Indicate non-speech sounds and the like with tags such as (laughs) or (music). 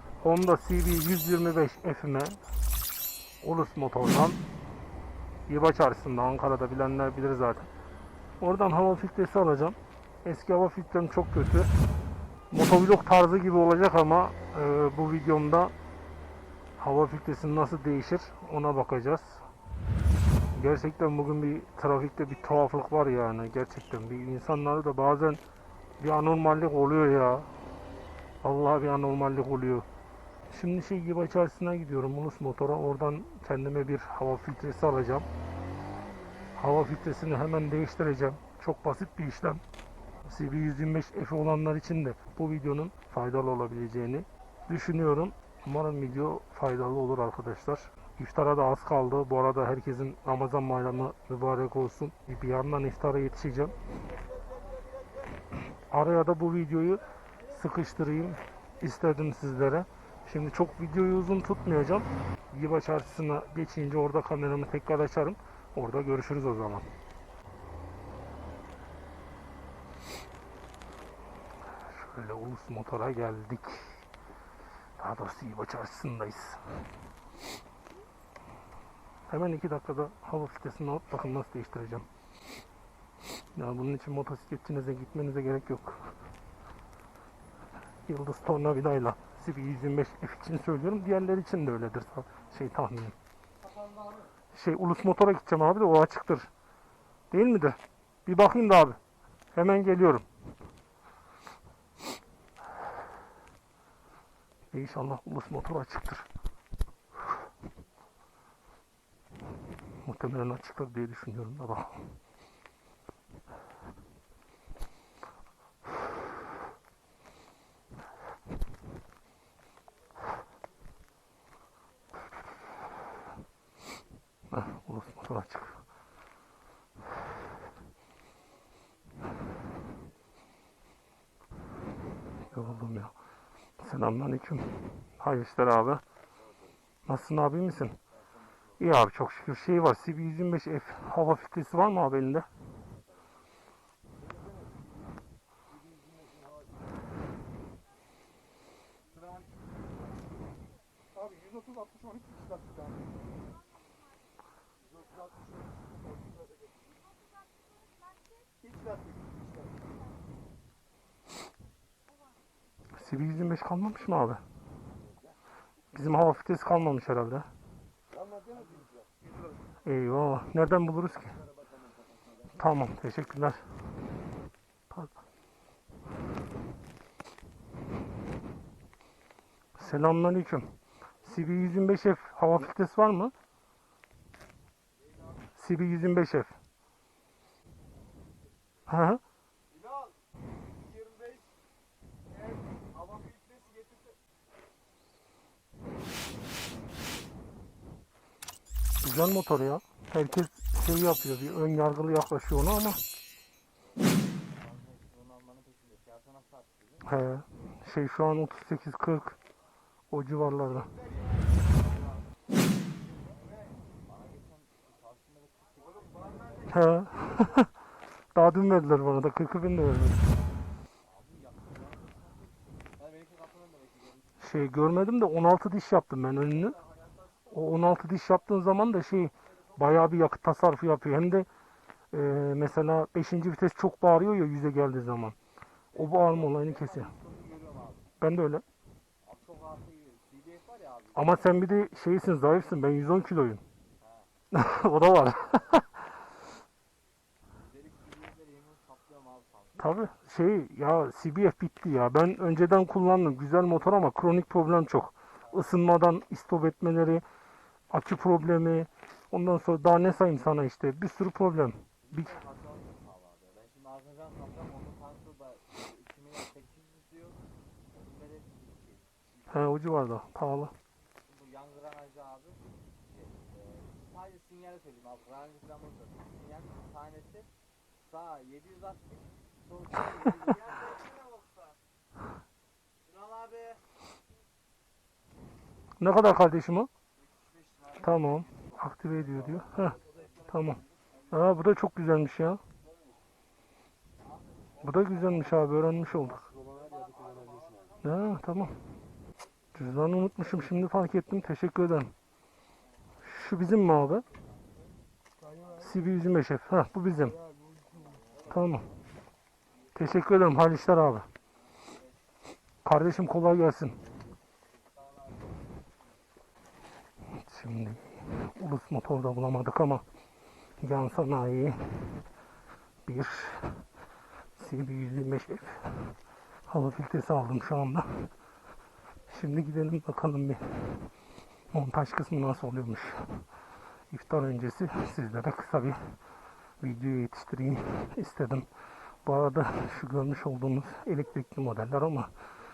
Honda CB 125 F'ime Ulus motordan Yiba çarşısında Ankara'da bilenler bilir zaten. Oradan hava filtresi alacağım. Eski hava filtrem çok kötü. Motovlog tarzı gibi olacak ama e, bu videomda hava filtresi nasıl değişir ona bakacağız. Gerçekten bugün bir trafikte bir tuhaflık var yani gerçekten bir insanlarda da bazen bir anormallik oluyor ya. Allah bir anormallik oluyor. Şimdi şey gibi çarşısına gidiyorum Ulus Motor'a oradan kendime bir hava filtresi alacağım. Hava filtresini hemen değiştireceğim. Çok basit bir işlem. CB125 F olanlar için de bu videonun faydalı olabileceğini düşünüyorum. Umarım video faydalı olur arkadaşlar. İftara da az kaldı. Bu arada herkesin Ramazan bayramı mübarek olsun. Bir yandan iftara yetişeceğim. Araya da bu videoyu sıkıştırayım istedim sizlere. Şimdi çok videoyu uzun tutmayacağım. Yiba çarşısına geçince orada kameramı tekrar açarım. Orada görüşürüz o zaman. Şöyle Ulus Motor'a geldik. Daha doğrusu Yiba çarşısındayız. Hemen iki dakikada hava filtresini alıp bakın nasıl değiştireceğim. Ya bunun için motosikletçinize gitmenize gerek yok. Yıldız tornavidayla CB 125 F için söylüyorum. Diğerleri için de öyledir. Şey tahminim. Şey Ulus Motor'a gideceğim abi de o açıktır. Değil mi de? Bir bakayım da abi. Hemen geliyorum. İnşallah Ulus Motor açıktır. Muhtemelen açıktır diye düşünüyorum da bak. Heh, Motor açık. Yoruldum ya. Selamünaleyküm. Hayırlı işler abi. Nasılsın abi misin? İyi abi çok şükür. Şey var CB125 F hava filtresi var mı abi elinde? Abi 130 60 12 kişi taktık abi. 130 60 12 Hiç taktık. CB125 kalmamış mı abi? Bizim hava filtresi kalmamış herhalde. Eyvah. Nereden buluruz ki? Tamam. Teşekkürler. Pardon. Selamünaleyküm. CB125F hava filtresi var mı? CB125F. Hı hı. Güzel motor ya. Herkes şey yapıyor, bir ön yargılı yaklaşıyor ona ama he, şey şu an 38-40 o civarlarda. He. (laughs) Daha dün verdiler bana da 40 bin de verdiler. Şey görmedim de 16 diş yaptım ben önünü. O 16 diş yaptığın zaman da şey bayağı bir yakıt tasarrufu yapıyor. Hem de e, mesela 5. vites çok bağırıyor ya yüze geldiği zaman. O bağırma olayını kesiyor. Ben de öyle. Ama sen bir de şeysin zayıfsın. Ben 110 kiloyum. (laughs) o da var. Delik CDF'leri yemin saplıyorum abi sanki. Tabii şey ya CBF bitti ya. Ben önceden kullandım. Güzel motor ama kronik problem çok. Isınmadan istop etmeleri, akü problemi, ondan sonra daha ne sayayım sana işte bir sürü problem. Bir, Ben şimdi arkadan kapsam onun tankı da 2 milyon 800 diyor. Ömer de he o civarda pahalı. bu yan granajı abi. Şey, e, sadece sinyali söyleyeyim abi. Granajı falan ver. Sinyal tanesi sağ 760 sol 760. Ünal abi. Ne kadar kardeşim o? Tamam. Aktive ediyor diyor. Heh. Tamam. Aa bu da çok güzelmiş ya. Bu da güzelmiş abi öğrenmiş olduk. Ha, tamam. Cüzdanı unutmuşum şimdi fark ettim. Teşekkür ederim. Şu bizim mi abi? CV 125 F. Ha bu bizim. Tamam. Teşekkür ederim. Hayırlı işler abi. Kardeşim kolay gelsin. Şimdi ulus motorda bulamadık ama yan sanayi bir CV 125 F hava filtresi aldım şu anda. Şimdi gidelim bakalım bir montaj kısmı nasıl oluyormuş. İftar öncesi sizlere kısa bir video yetiştireyim istedim. Bu arada şu görmüş olduğunuz elektrikli modeller ama